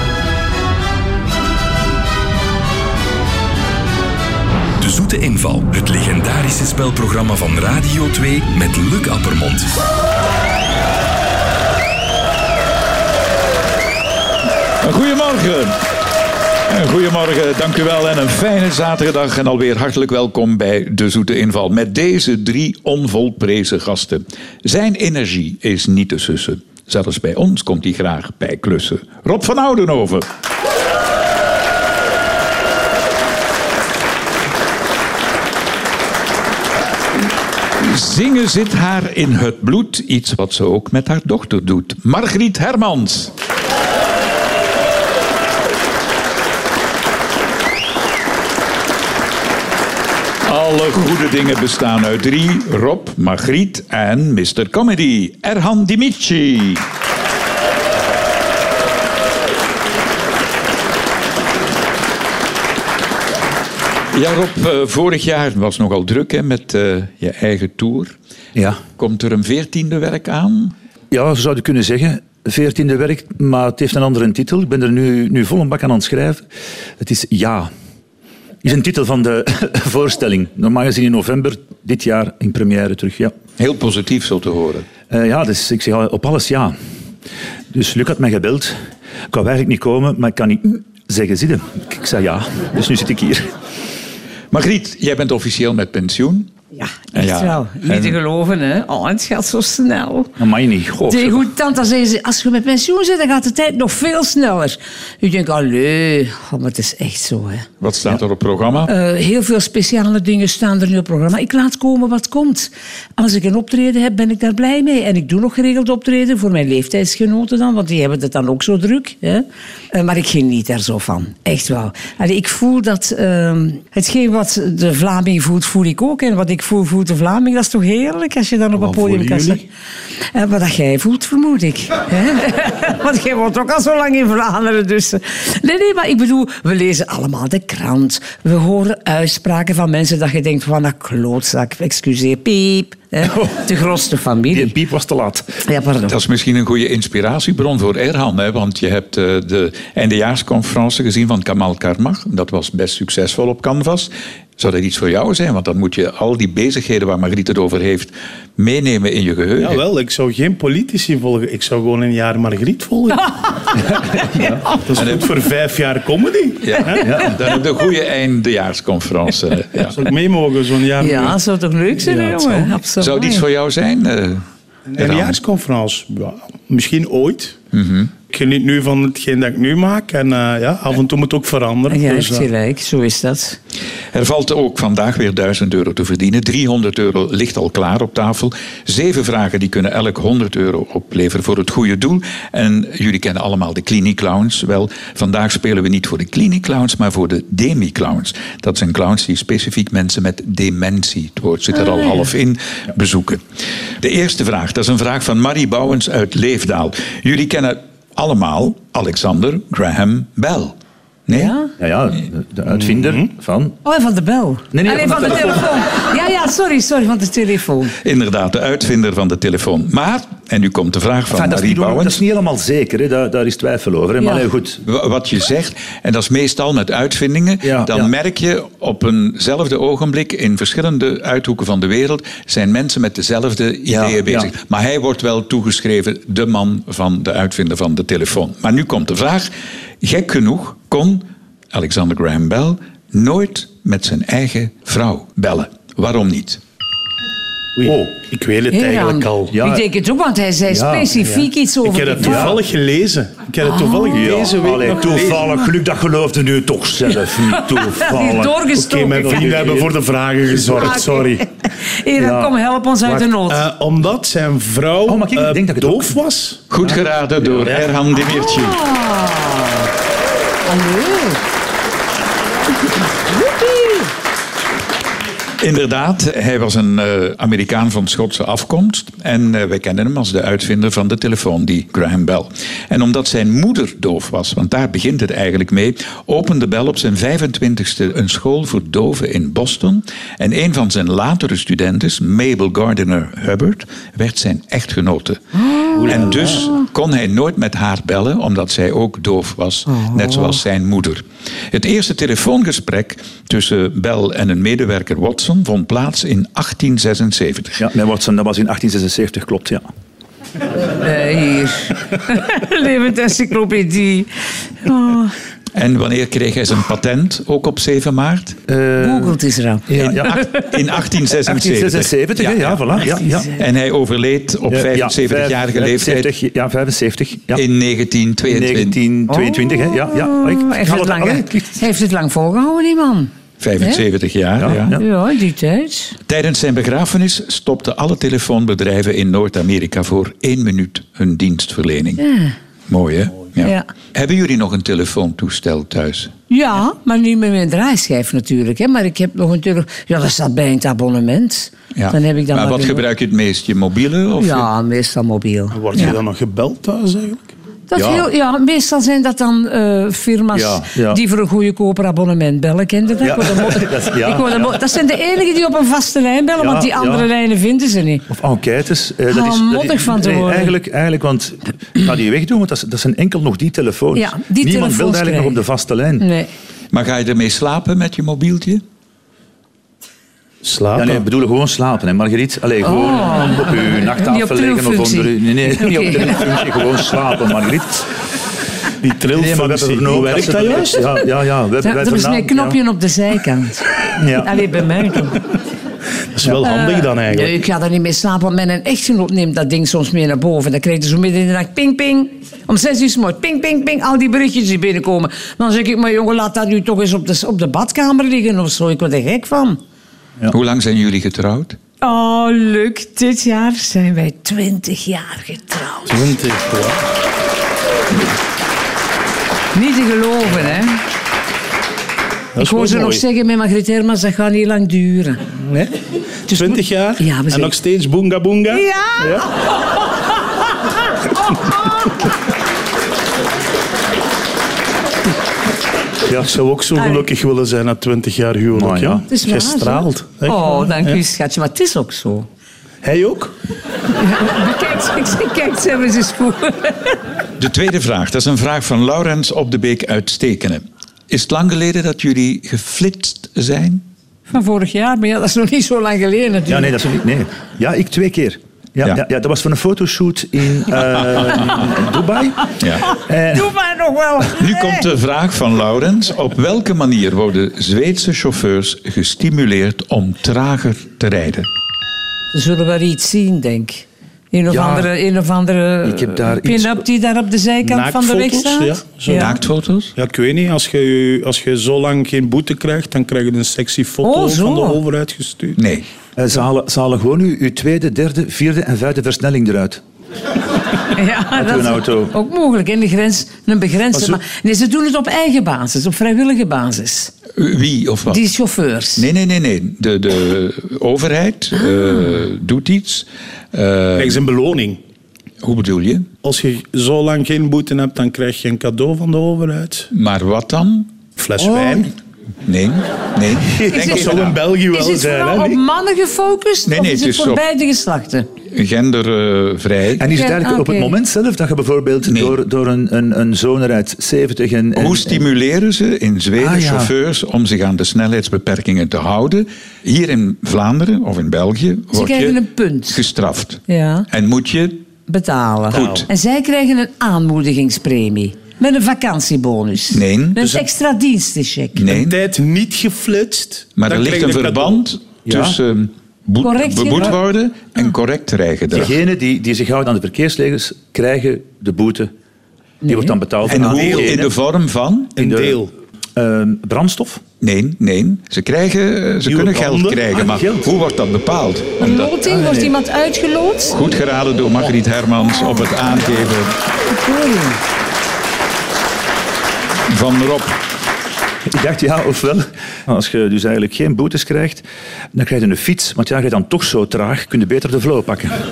De Zoete Inval, het legendarische spelprogramma van Radio 2 met Luc Appermond. Een Goedemorgen. Een Goedemorgen, dank u wel en een fijne zaterdag. En alweer hartelijk welkom bij De Zoete Inval. Met deze drie onvolprezen gasten. Zijn energie is niet te sussen. Zelfs bij ons komt hij graag bij klussen. Rob van Oudenhoven. Zingen zit haar in het bloed. Iets wat ze ook met haar dochter doet. Margriet Hermans. Alle goede dingen bestaan uit drie. Rob, Margriet en Mr. Comedy. Erhan Dimici. Ja, Rob, eh, vorig jaar was nogal druk hè, met eh, je eigen tour. Ja. Komt er een veertiende werk aan? ja, zo zou je kunnen zeggen. Veertiende werk, maar het heeft een andere titel. Ik ben er nu, nu vol een bak aan aan het schrijven. Het is Ja. is een titel van de voorstelling. Normaal gezien in november, dit jaar in première terug. Ja, Heel positief zo te horen. Eh, ja dus ik zeg al, op alles ja. Dus Luc had mij gebeld. Ik wou eigenlijk niet komen, maar ik kan niet "Mm" zeggen zitten. Ik ik zei ja, dus nu zit ik hier. Margriet, jij bent officieel met pensioen. Ja, echt Ja. wel. Niet En- te geloven, hè. Oh, het gaat zo snel. Amai niet. Goh, Tegen goed tante zeggen ze, als je met pensioen zit, dan gaat de tijd nog veel sneller. Je denkt, allee, oh, maar het is echt zo, hè. Wat staat er op programma? Eh, heel veel speciale dingen staan er nu op programma. Ik laat komen wat komt. Als ik een optreden heb, ben ik daar blij mee. En ik doe nog geregeld optreden voor mijn leeftijdsgenoten dan, want die hebben het dan ook zo druk. Hè? Eh, maar ik geniet daar zo van. Echt wel. Allee, ik voel dat ehm, hetgeen wat de Vlaming voelt, voel ik ook. En wat ik voel, voelt de Vlaming. Dat is toch heerlijk als je dan op een podium voelen kan staan. jullie? Eh, wat dat jij voelt, vermoed ik. hè? Want jij woont ook al zo lang in Vlaanderen. Dus. eh. Nee, nee, maar ik bedoel, we lezen allemaal de krant. We horen uitspraken van mensen dat je denkt, van een klootzak, excuseer, piep. hè. De grootste Die familie. piep was te laat. Ja, pardon. Dat is misschien een goede inspiratiebron voor Erhan, hè? want je hebt eh, de eindejaarsconferentie gezien van Kamal Karmach. Dat was best succesvol op Canvas. Zou dat iets voor jou zijn? Want dan moet je al die bezigheden waar Margriet het over heeft meenemen in je geheugen. Jawel, ik zou geen politici volgen. Ik zou gewoon een jaar Margriet volgen. Dat is goed voor vijf jaar comedy. Ja, ja. Dan heb je een goede eindejaarsconferentie. hè. Ja. Zou ik mee mogen zo'n jaar? Ja, dat zou toch leuk zijn, Ja, hè, het jongen? zou. Absoluut. Zou dit iets voor jou zijn? eh, Een Erhan? jaarsconferentie? Ja, misschien ooit. Mhm. Ik geniet nu van hetgeen dat ik nu maak. En eh, ja, af en toe moet het ook veranderen. Ja, je Dus, hebt eh, gelijk. Zo is dat. Er valt ook vandaag weer 1000 euro te verdienen. 300 euro ligt al klaar op tafel. Zeven vragen die kunnen elk 100 euro opleveren voor het goede doel. En jullie kennen allemaal de Clinic Clowns. Wel, vandaag spelen we niet voor de Clinic Clowns, maar voor de Demi Clowns. Dat zijn clowns die specifiek mensen met dementie, het woord zit er al half in, bezoeken. De eerste vraag, dat is een vraag van Marie Bouwens uit Leefdaal. Jullie kennen allemaal Alexander Graham Bell. Nee? Ja? Ja, ja, de- de Mhm. uitvinder van... Oh, en van de bel. Nee, nee, Allee, van, van de, de telefoon. Ja, ja, sorry, sorry, van de telefoon. Inderdaad, de uitvinder van de telefoon. Maar, en nu komt de vraag van Enfin, dat, is Marie niet, dat Bouwens. is niet helemaal zeker, hè. Daar, daar is twijfel over. Hè. Maar Ja. nee, goed, Wa- Wat je zegt, en dat is meestal met uitvindingen, Ja, dan ja. merk je op eenzelfde ogenblik in verschillende uithoeken van de wereld zijn mensen met dezelfde Ja, ideeën bezig. ja. Maar hij wordt wel toegeschreven de man van de uitvinder van de telefoon. Maar nu komt de vraag, gek genoeg kon Alexander Graham Bell nooit met zijn eigen vrouw bellen. Waarom niet? oei, Oh. ik weet het eigenlijk Heeraan. al. Ja. Ik denk het ook, want hij zei Ja, specifiek iets over Ik heb de het vrouw. toevallig gelezen. Ik heb het toevallig Oh, deze week Allee, nog gelezen. toevallig, Luc, dat geloofde nu toch zelf niet Hier toevallig. Oké, doorgestoken. mijn vrienden hebben voor de vragen gezorgd. Sorry. Hier, dan kom, help ons uit de nood. Eh, omdat zijn vrouw Oh, maar kijk, ik eh, denk dat ik het doof was. Goed geraden door Erhan Demirci. Inderdaad, hij was een eh, Amerikaan van Schotse afkomst. En eh, wij kennen hem als de uitvinder van de telefoon, die Graham Bell. En omdat zijn moeder doof was, want daar begint het eigenlijk mee, opende Bell op zijn 25ste een school voor doven in Boston. En een van zijn latere studenten, Mabel Gardiner Hubbard, werd zijn echtgenote. Oh. En dus kon hij nooit met haar bellen, omdat zij ook doof was, Oh. net zoals zijn moeder. Het eerste telefoongesprek tussen Bell en een medewerker Watson vond plaats in 1876. Ja, nee, Watson, dat was in 1876, klopt, ja. Eh, hier. Levend encyclopedie. Eh. Oh, En wanneer kreeg hij Oh. zijn patent? Ook op 7 maart? Googelt is er al. Ja, ja. Ach- In 1876. 1876, ja, ja, voilà. Ja, ja. En hij overleed op Ja, 75-jarige vijf- leeftijd 70, ja, 75. Ja. in 1922. 1922, hè? Ja, ja. Ik, Oh, ik heeft, haal het lang, allee, hè? het ligt- heeft het lang volgehouden, die man? 75 jaar, Ja, ja. ja. Ja, in die tijd. Tijdens zijn begrafenis stopten alle telefoonbedrijven in Noord-Amerika voor één minuut hun dienstverlening. Ja. Mooi, hè? Ja. Hebben jullie nog een telefoontoestel thuis? Ja, maar niet met mijn draaischijf natuurlijk. Hè. Maar ik heb nog een tele- Ja, dat staat bij het abonnement. Dan heb ik dan maar wat weer- gebruik je het meest? Je mobiele? Of je- Ja, meestal mobiel. Word je dan nog gebeld thuis eigenlijk? Dat Ja. Heel, ja, meestal zijn dat dan eh, firma's Ja, ja. die voor een goede koper abonnement bellen. Kende dat? Ja. Ik word er mo- Dat is- ja, ik word er mo- dat zijn de enigen die op een vaste lijn bellen, Ja, want die andere ja. lijnen vinden ze niet. Of enquêtes. eh, Hou is, modder van te nee, worden. Eigenlijk, eigenlijk, want ik ga die wegdoen, want dat, is- dat zijn enkel nog die telefoons. Ja, die Niemand telefoons wil eigenlijk nog krijgen. op de vaste lijn. Nee. Maar ga je ermee slapen met je mobieltje? Ja, Slapen? nee, ik bedoel gewoon slapen, hè, Margriet. Allee, gewoon Oh. op uw Niet nachttafel op liggen of trilfunctie. onder uw... Nee, nee, niet op Oké. trilfunctie, gewoon slapen, Margriet. Die trilfunctie, er hoe nog- werkt ze- dat juist? Ja, ja, ja. wij- Dat, wij er is vandaan- een knopje op de zijkant. Ja. Allee, bij mij. toch. Dat is wel handig dan Nee, eigenlijk. ik ga daar niet mee slapen, want mijn echtgenoot neemt dat ding soms mee naar boven. Dan krijg je zo midden in de nacht ping, ping. Om zes uur 's morgens ping, ping, ping. Al die berichtjes die binnenkomen. Dan zeg ik, maar jongen, laat dat nu toch eens op de, op de badkamer liggen of zo. Ik word er gek van. Hoe lang zijn jullie getrouwd? Oh, Luc, dit jaar zijn wij 20 jaar getrouwd. 20, ja. Niet te geloven, hè? Dat Ik is wel hoor ze nog mooi. zeggen met Margriet Hermans, dat gaat niet lang duren. Nee? Dus 20 jaar Ja, we en zijn- nog steeds boonga boonga. Ja! Ja, ik zou ook zo gelukkig willen zijn na 20 jaar huwelijk. Mooi, ja. hè? Het is waar, Jij zo. straalt. Echt Oh, waar. dank Ja. u, schatje. Maar het is ook zo. Hij ook? Kijk, kijk, kijk, ze hebben ze spoor. De tweede vraag, dat is een vraag van Laurens op de Beek uit Stekenen. Is het lang geleden dat jullie geflitst zijn? Van vorig jaar, maar ja, dat is nog niet zo lang geleden natuurlijk. Ja, nee, dat is niet. Nee. Ja, ik twee keer. Ja, Ja. ja. Ja, dat was voor een fotoshoot in eh, Dubai. Ja. Eh, Doe maar nog wel. Nu komt de vraag van Laurens. Op welke manier worden Zweedse chauffeurs gestimuleerd om trager te rijden? Ze zullen wel iets zien, denk ik. Een of Ja. andere, een of andere Ik heb daar eh, pin-up die daar op de zijkant van de weg Naaktfoto's, staat. ja, zo. Naaktfoto's? Ja, ik weet niet. Als je, als je zo lang geen boete krijgt, dan krijg je een sexy foto Oh, zo. van de overheid gestuurd. Nee. eh, ze, halen, ze halen gewoon uw, uw tweede, derde, vierde en vijfde versnelling eruit. Ja, dat uw is auto. ook mogelijk. In de grens, een begrensde. Maar zo- Maar nee, ze doen het op eigen basis, op vrijwillige basis. Wie of wat? Die chauffeurs. Nee, nee, nee. nee. De, de overheid eh, doet iets. Eh, Krijg je een beloning. hoe bedoel je? Als je zo lang geen boete hebt, dan krijg je een cadeau van de overheid. Maar wat dan? Oh. Fles wijn. Nee, nee. Denk het- Dat even zou in na. België Is wel het zijn. vooral hè, op Nick? mannen gefocust Nee, nee, of is het het is voor op- beide geslachten? Gendervrij. En is het Ja, eigenlijk op het oké. moment zelf dat je bijvoorbeeld Nee. door, door een, een, een zoon eruit 70 en... en- Hoe stimuleren ze in Zweden Ah, ja. chauffeurs om zich aan de snelheidsbeperkingen te houden? Hier in Vlaanderen of in België word je krijgen een punt. gestraft. Ja. En moet je... betalen. Goed. En zij krijgen een aanmoedigingspremie. Met een vakantiebonus. Nee. Een Dus- extra dienstencheck. Nee, Tijd niet geflitst. maar er dan ligt krijg een je cadeau. verband tussen ehm, boet, Correct beboet gedrag. worden en correct rijgedrag. Degenen die, die zich houden aan de verkeersregels krijgen de boete. Die wordt dan betaald En aan hoe degene- in de vorm van... Een de- deel. Ehm, brandstof. Nee, nee. Ze, krijgen, eh, ze Nieuwe kunnen geld banden? krijgen, Ah, maar geld. hoe wordt dat bepaald? Een Omdat- loting? Wordt iemand uitgeloot? Goed geraden door Margriet Hermans op het aangeven Oei. van Rob. Ik dacht, ja, ofwel. Als je dus eigenlijk geen boetes krijgt, dan krijg je een fiets. Want ja, je dan toch zo traag, kun je beter de flow pakken.